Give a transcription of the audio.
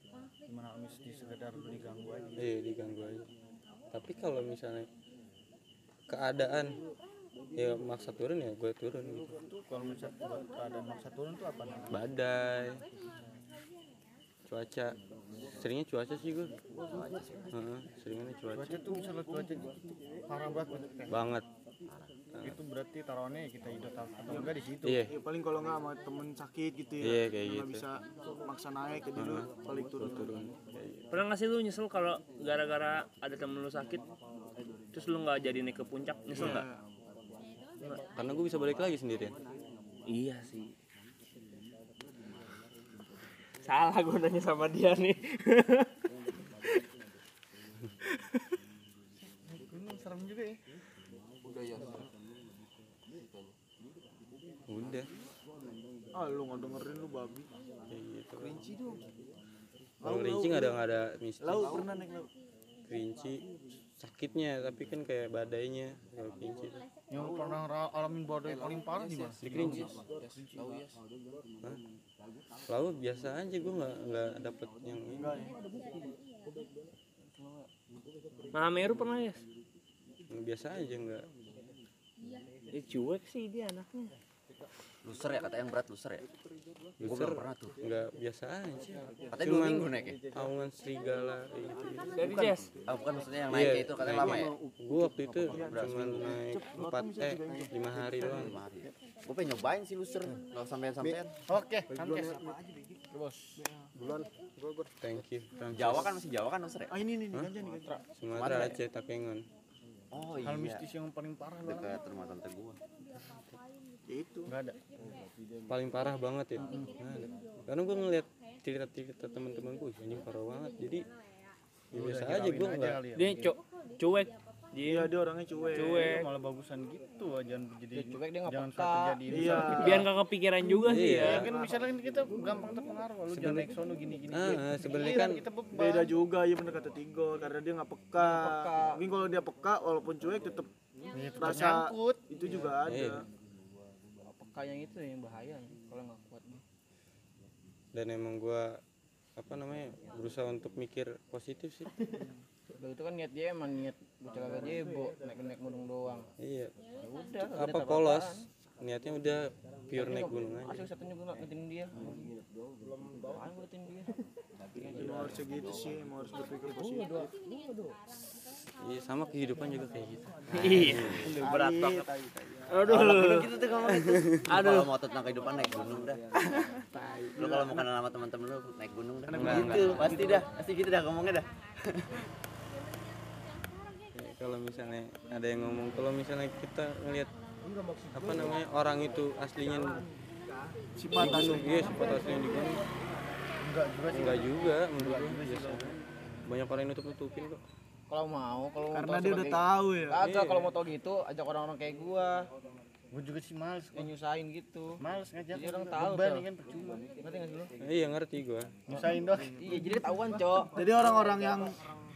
gimana mistis sekedar diganggu aja. Iya diganggu aja. Tapi kalau misalnya keadaan ya maksa turun ya gue turun gitu. Itu kalau buat keadaan maksa turun tuh apa namanya? Badai. Cuaca. Seringnya cuaca sih gue. Heeh, seringnya cuaca. Cuaca tuh misalnya cuaca gitu parah banget. Banget itu berarti taruhannya kita hidup atau enggak di situ iya Ya paling kalau nggak sama temen sakit gitu ya. Iya, kayak gitu. bisa maksa naik jadi lu balik turun. turun gitu. pernah nggak sih lu nyesel kalau gara-gara ada temen lu sakit terus lu nggak jadi naik ke puncak nyesel nggak karena gue bisa balik lagi sendirian iya sih salah gue nanya sama dia nih gunung serem juga ya udah ya udah Ah lu nggak dengerin lu babi. kayak gitu Kerinci dong. kalau rinci nggak ada nggak ada mistis. Lau pernah naik lau. kerinci sakitnya tapi kan kayak badainya kalau kerinci. Yang pernah alamin badai paling parah di mana? di kerinci. Tahu ya lalu biasa aja gue nggak nggak dapet yang ini. Enggak ya. Mahameru pernah ya biasa aja nggak. Dia cuek sih dia anaknya luser ya kata yang berat luser ya? Gue Luser. belum pernah tuh. Nggak biasa aja. Katanya dua minggu naik ya? aungan serigala dari Jess ah, bukan maksudnya yang naik Iya, itu katanya lama ya? Gue waktu itu cuma naik empat eh lima hari doang. lima hari. Gue pengen nyobain sih luser kalau sampean sampean oke sampai thank you. Jawa kan masih Jawa kan luser ya? Ah ini nih, ganja nih ganja. Sumatera Aceh Takengon. Oh hal iya. mistis yang paling parah alamin. dekat rumah tante gue Ya itu. nggak ada. Paling parah banget ya. Nggak ada. karena gue ngeliat cerita-cerita teman-teman gue anjing parah banget. Jadi ya biasa aja gue nggak ya. dia cu cuek. Iya dia orangnya cuek. cuek. Malah bagusan gitu ah, jangan jadi Dia cuek, dia nggak jangan peka. jadi iya. biar gak kepikiran juga sih. Iya. ya ya kan misalnya kan kita gampang terpengaruh lu jangan naik sono gini gini Ah, sebenarnya kan kita beban beda juga ya bener kata Tigor karena dia nggak peka. mungkin kalau dia peka walaupun cuek tetap rasa nyangkut. itu juga ada Yang itu yang bahaya kalau nggak kuat mah. dan emang gua apa namanya berusaha untuk mikir positif sih. Udah itu kan niat dia emang niat bocah kagak jebo naik naik gunung doang. Iya. Ya udah apa polos niatnya udah pure naik gunung aja. asal satunya gue ngatin dia apaan gue ngatin dia. Emang harus segitu sih emang harus berpikir positif. iya sama kehidupan juga kayak gitu. Iya. Berat banget. Aduh. gitu tuh ngomong itu. Aduh. Kalau mau tentang kehidupan naik gunung dah. Lu kalau mau kenal sama teman-teman lu naik gunung dah. gitu, pasti dah, pasti gitu dah ngomongnya dah. Ya, kalau misalnya ada yang ngomong kalau misalnya kita ngelihat apa namanya? Orang itu aslinya sifat di gunung iya sifat aslinya di gunung enggak juga sih. Enggak juga menurut gua. biasa banyak orang yang nutup nutupin kok. Kalau mau kalau mau karena tahu dia udah tahu ya. Kagak kalau mau tau gitu ajak orang-orang kayak gua. Gue juga sih males yang nyusahin gitu. Males ngajak Jadi orang tahu, beban kan percuma. Ngerti nggak sih lu? Iya ngerti gua. Nyusahin doang iya jadi ketahuan cok. Jadi orang-orang yang